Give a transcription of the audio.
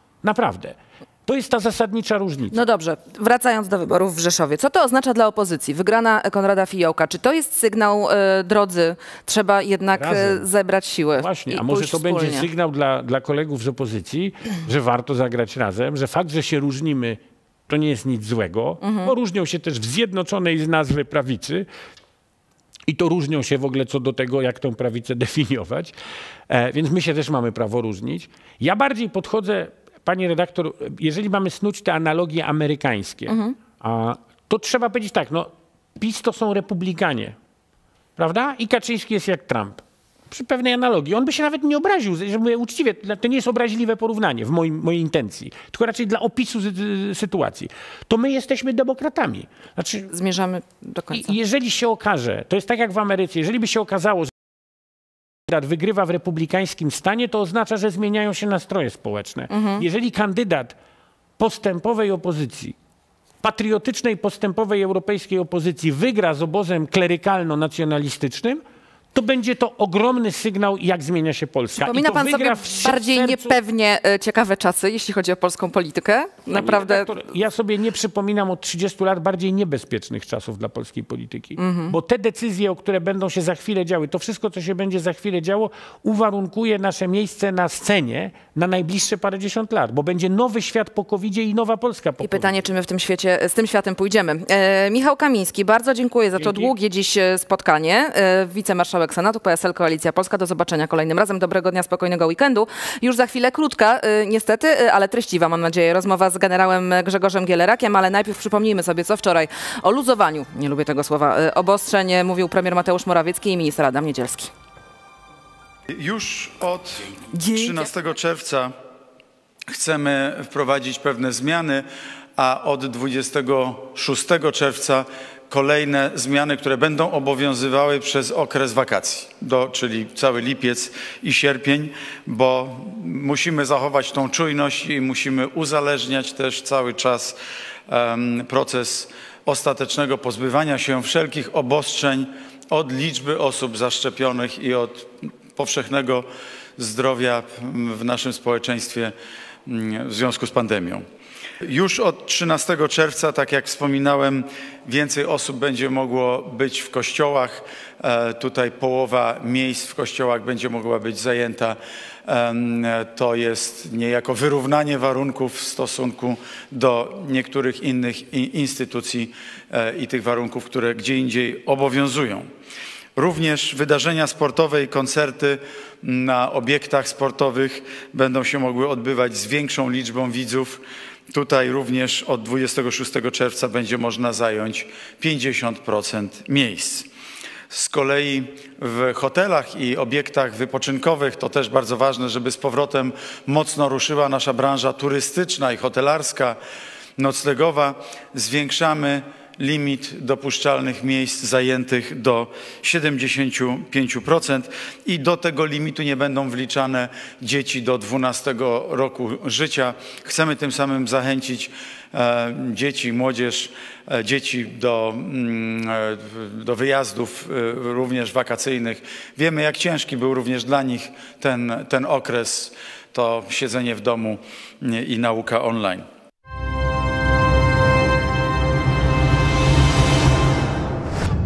Naprawdę. To jest ta zasadnicza różnica. No dobrze, wracając do wyborów w Rzeszowie. Co to oznacza dla opozycji? Wygrana Konrada Fiołka. Czy to jest sygnał, e, drodzy, trzeba jednak e, Razem. zebrać siły Właśnie, a może to będzie wspólnie? sygnał dla, dla kolegów z opozycji, że warto zagrać razem, że fakt, że się różnimy, to nie jest nic złego, Mhm. bo różnią się też w zjednoczonej z nazwy prawicy i to różnią się w ogóle co do tego, jak tę prawicę definiować, e, więc my się też mamy prawo różnić. Ja bardziej podchodzę, pani redaktor, jeżeli mamy snuć te analogie amerykańskie, Mhm. a, to trzeba powiedzieć tak, no PiS to są republikanie, prawda? I Kaczyński jest jak Trump. Przy pewnej analogii. On by się nawet nie obraził, że mówię uczciwie, to nie jest obraźliwe porównanie w moim, mojej intencji, tylko raczej dla opisu sy- sy- sytuacji. To my jesteśmy demokratami. Znaczy, Zmierzamy do końca. i jeżeli się okaże, to jest tak jak w Ameryce, jeżeli by się okazało, wygrywa w republikańskim stanie, to oznacza, że zmieniają się nastroje społeczne. Jeżeli kandydat postępowej opozycji, patriotycznej, postępowej europejskiej opozycji wygra z obozem klerykalno-nacjonalistycznym, to będzie to ogromny sygnał, jak zmienia się Polska. Przypomina pan sobie w sercu- bardziej niepewnie e, ciekawe czasy, jeśli chodzi o polską politykę? Naprawdę. Redaktor, ja sobie nie przypominam od 30 lat bardziej niebezpiecznych czasów dla polskiej polityki. Bo te decyzje, o które będą się za chwilę działy, to wszystko, co się będzie za chwilę działo, uwarunkuje nasze miejsce na scenie na najbliższe parędziesiąt lat. Bo będzie nowy świat po covid i nowa Polska po I pytanie, czy my w tym świecie, z tym światem pójdziemy. E, Michał Kamiński, bardzo dziękuję za to Dzięki. długie dziś e, spotkanie. E, wicemarszałek Senatu, PSL Koalicja Polska. Do zobaczenia kolejnym razem. Dobrego dnia, spokojnego weekendu. Już za chwilę krótka, e, niestety, e, ale treściwa, mam nadzieję, rozmowa z generałem Grzegorzem Gielerakiem, ale najpierw przypomnijmy sobie, co wczoraj o luzowaniu, nie lubię tego słowa, e, obostrzeń mówił premier Mateusz Morawiecki i minister Adam Niedzielski. Już od Dzięki. 13 czerwca chcemy wprowadzić pewne zmiany, a od 26 czerwca kolejne zmiany, które będą obowiązywały przez okres wakacji, do, czyli cały lipiec i sierpień, bo musimy zachować tą czujność i musimy uzależniać też cały czas proces ostatecznego pozbywania się wszelkich obostrzeń od liczby osób zaszczepionych i od powszechnego zdrowia w naszym społeczeństwie mm, w związku z pandemią. Już od 13 czerwca, tak jak wspominałem, więcej osób będzie mogło być w kościołach. E, Tutaj połowa miejsc w kościołach będzie mogła być zajęta to jest niejako wyrównanie warunków w stosunku do niektórych innych instytucji e, i tych warunków, które gdzie indziej obowiązują. Również wydarzenia sportowe i koncerty na obiektach sportowych będą się mogły odbywać z większą liczbą widzów. Tutaj również od 26 czerwca będzie można zająć 50% miejsc. Z kolei w hotelach i obiektach wypoczynkowych to też bardzo ważne, żeby z powrotem mocno ruszyła nasza branża turystyczna i hotelarska, noclegowa. Zwiększamy limit dopuszczalnych miejsc zajętych do 75% i do tego limitu nie będą wliczane dzieci do 12 roku życia. Chcemy tym samym zachęcić e, dzieci, młodzież, e, dzieci do, mm, e, do wyjazdów również wakacyjnych. Wiemy, jak ciężki był również dla nich ten, ten okres, to siedzenie w domu i nauka online.